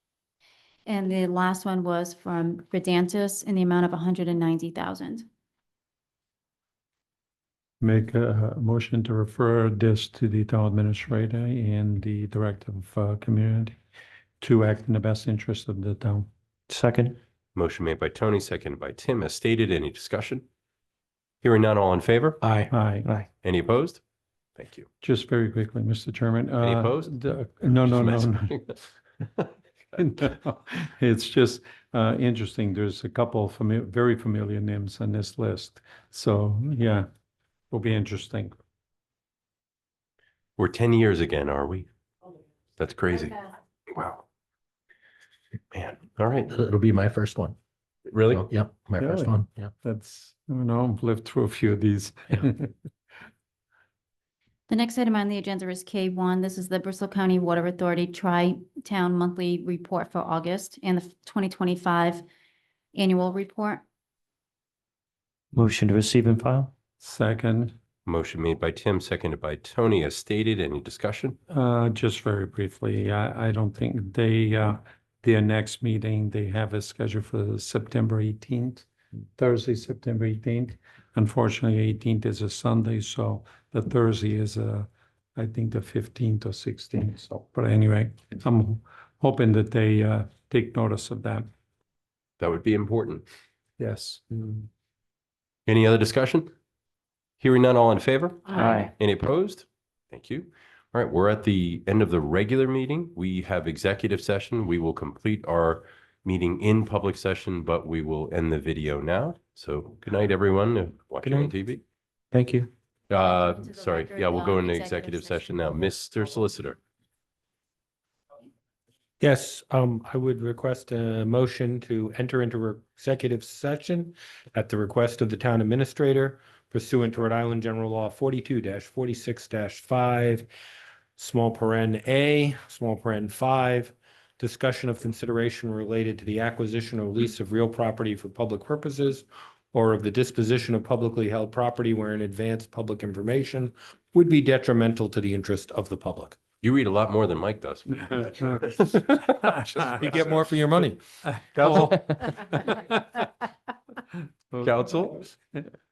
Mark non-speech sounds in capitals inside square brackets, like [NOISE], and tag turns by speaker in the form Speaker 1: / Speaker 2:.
Speaker 1: And the last one was from Redantis in the amount of hundred and ninety thousand.
Speaker 2: Make a a motion to refer this to the town administrator and the director of uh, community to act in the best interest of the town.
Speaker 3: Second.
Speaker 4: Motion made by Tony, seconded by Tim, as stated. Any discussion? Hearing none, all in favor?
Speaker 3: Aye.
Speaker 2: Aye.
Speaker 3: Aye.
Speaker 4: Any opposed? Thank you.
Speaker 2: Just very quickly, Mr. Chairman.
Speaker 4: Any
Speaker 2: uh,
Speaker 4: opposed?
Speaker 2: the- No, no, no,
Speaker 4: [LAUGHS] Just
Speaker 2: no. [LAUGHS] No, It's just uh, interesting. There's a couple fami- very familiar names on this list. So, yeah, will be interesting.
Speaker 4: [LAUGHS] We're 10 years again, are we? That's crazy. Wow. Man, all right.
Speaker 5: It'll be my first one.
Speaker 4: Really?
Speaker 5: So, Yep, my
Speaker 2: Really?
Speaker 5: first one, yeah.
Speaker 2: That's, I don't know, I've lived through a few of these.
Speaker 1: The next item on the agenda is K one. This is the Bristol County Water Authority Tri-Town Monthly Report for August and the twenty twenty-five Annual Report.
Speaker 3: Motion to receive and file.
Speaker 2: [LAUGHS] Second,
Speaker 4: Motion made by Tim, seconded by Tony, as stated. Any discussion?
Speaker 2: Uh, just very briefly, I, I don't think they, uh, their next meeting, they have it scheduled for September eighteenth, Thursday, September eighteenth. Unfortunately, eighteenth is a Sunday, so the Thursday is, uh, I think the fifteenth or sixteenth, so, but anyway, I'm hoping that they, uh, take notice of that.
Speaker 4: That would be important.
Speaker 6: [LAUGHS]
Speaker 2: Yes.
Speaker 4: Any other discussion? Hearing none, all in favor?
Speaker 3: Aye.
Speaker 4: Any opposed? Thank you. All right, we're at the end of the regular meeting. We have executive session. We will complete our meeting in public session, but we will end the video now. So good night, everyone. Watching on TV.
Speaker 3: Thank you.
Speaker 4: Uh,
Speaker 1: To the
Speaker 4: sorry,
Speaker 1: record,
Speaker 4: yeah, we'll go
Speaker 1: uh,
Speaker 4: into
Speaker 1: executive
Speaker 4: executive
Speaker 1: session.
Speaker 4: session now. Mr. Solicitor,
Speaker 6: Yes, um, I would request a motion to enter into re- executive session at the request of the town administrator pursuant to Rhode Island General Law forty-two forty-six five, small paren A, small paren five, discussion of consideration related to the acquisition or lease of real property for public purposes or of the disposition of publicly held property wherein advanced public information would be detrimental to the interest of the public.
Speaker 4: you read a lot more than Mike does.
Speaker 2: Ah.
Speaker 6: You
Speaker 2: [LAUGHS]
Speaker 6: get more for your money.
Speaker 4: Council,
Speaker 2: Council?